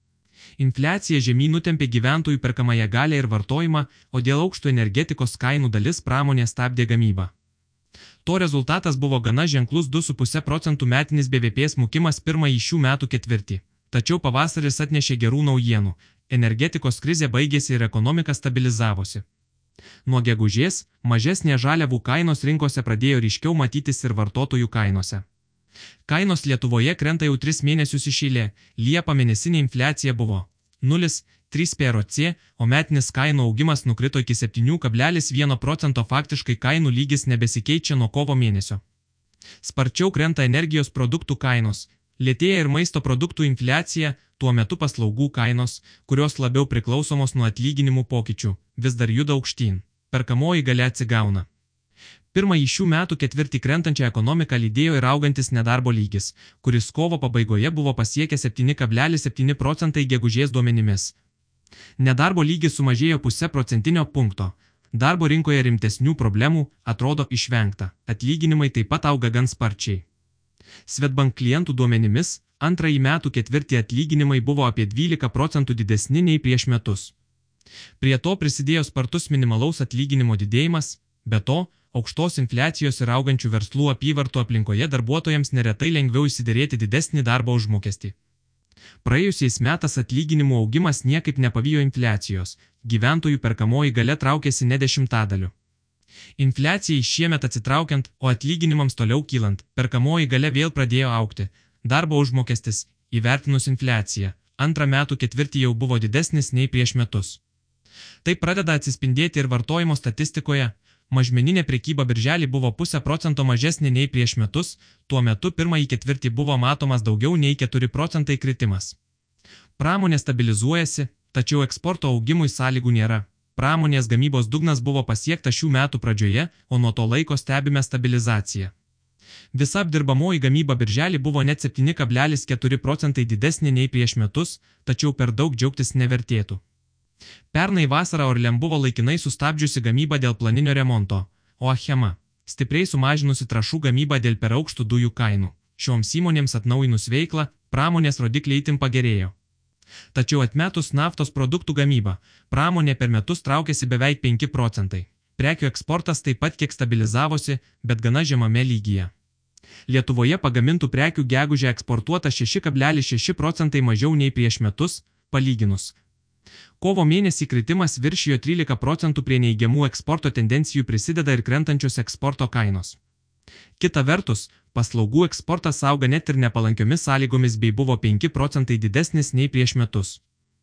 Infliacija žemyn nutempė gyventojų perkamąją galę ir vartojimą, o dėl aukšto energetikos kainų dalis pramonė stabdė gamybą. To rezultatas buvo gana ženklus 2,5 procentų metinis BVP smukimas pirmąjį šių metų ketvirtį. Tačiau pavasaris atnešė gerų naujienų, energetikos krizė baigėsi ir ekonomika stabilizavosi. Nuo gegužės mažesnė žaliavų kainos rinkose pradėjo ryškiau matytis ir vartotojų kainose. Kainos Lietuvoje krenta jau 3 mėnesius išėlė, Liepa mėnesinė infliacija buvo 0,3 PRC, o metinis kainų augimas nukrito iki 7,1 procento faktiškai kainų lygis nebesikeičia nuo kovo mėnesio. Sparčiau krenta energijos produktų kainos, Lėtėja ir maisto produktų infliacija, tuo metu paslaugų kainos, kurios labiau priklausomos nuo atlyginimų pokyčių, vis dar juda aukštyn. Perkamoji galia atsigauna. Pirmąjį šių metų ketvirtį krentančią ekonomiką lydėjo ir augantis nedarbo lygis, kuris kovo pabaigoje buvo pasiekęs 7,7 procentai gegužės duomenimis. Nedarbo lygis sumažėjo pusę procentinio punkto. Darbo rinkoje rimtesnių problemų atrodo išvengta. Atlyginimai taip pat auga gan sparčiai. Svetbank klientų duomenimis, antrąjį metų ketvirtį atlyginimai buvo apie 12 procentų didesni nei prieš metus. Prie to prisidėjo spartus minimalaus atlyginimo didėjimas, be to, aukštos infliacijos ir augančių verslų apyvartų aplinkoje darbuotojams neretai lengviau įsidėrėti didesnį darbo užmokestį. Praėjusiais metais atlyginimų augimas niekaip nepavijo infliacijos, gyventojų perkamoji gale traukėsi ne dešimtadaliu. Infliacijai šiemet atsitraukiant, o atlyginimams toliau kylant, perkamoji gale vėl pradėjo aukti. Darbo užmokestis, įvertinus infliaciją, antrą metų ketvirtį jau buvo didesnis nei prieš metus. Tai pradeda atsispindėti ir vartojimo statistikoje. Mažmeninė prekyba birželį buvo pusę procento mažesnė nei prieš metus, tuo metu pirmąjį ketvirtį buvo matomas daugiau nei 4 procentai kritimas. Pramonė stabilizuojasi, tačiau eksporto augimui sąlygų nėra. Pramonės gamybos dugnas buvo pasiektas šių metų pradžioje, o nuo to laiko stebime stabilizaciją. Visa apdirbamoji gamyba birželį buvo net 7,4 procentai didesnė nei prieš metus, tačiau per daug džiaugtis nevertėtų. Pernai vasarą Orlem buvo laikinai sustabdžiusi gamybą dėl planinio remonto, o Achema - stipriai sumažinusi trašų gamybą dėl per aukštų dujų kainų. Šioms įmonėms atnaujinus veiklą, pramonės rodikliai itin pagerėjo. Tačiau atmetus naftos produktų gamybą, pramonė per metus traukėsi beveik 5 procentai. Prekių eksportas taip pat kiek stabilizavosi, bet gana žemame lygyje. Lietuvoje pagamintų prekių gegužė eksportuota 6,6 procentai mažiau nei prieš metus, palyginus. Kovo mėnesį kritimas viršijo 13 procentų prie neigiamų eksporto tendencijų prisideda ir krentančios eksporto kainos. Kita vertus, paslaugų eksportas auga net ir nepalankiomis sąlygomis bei buvo 5 procentai didesnis nei prieš metus.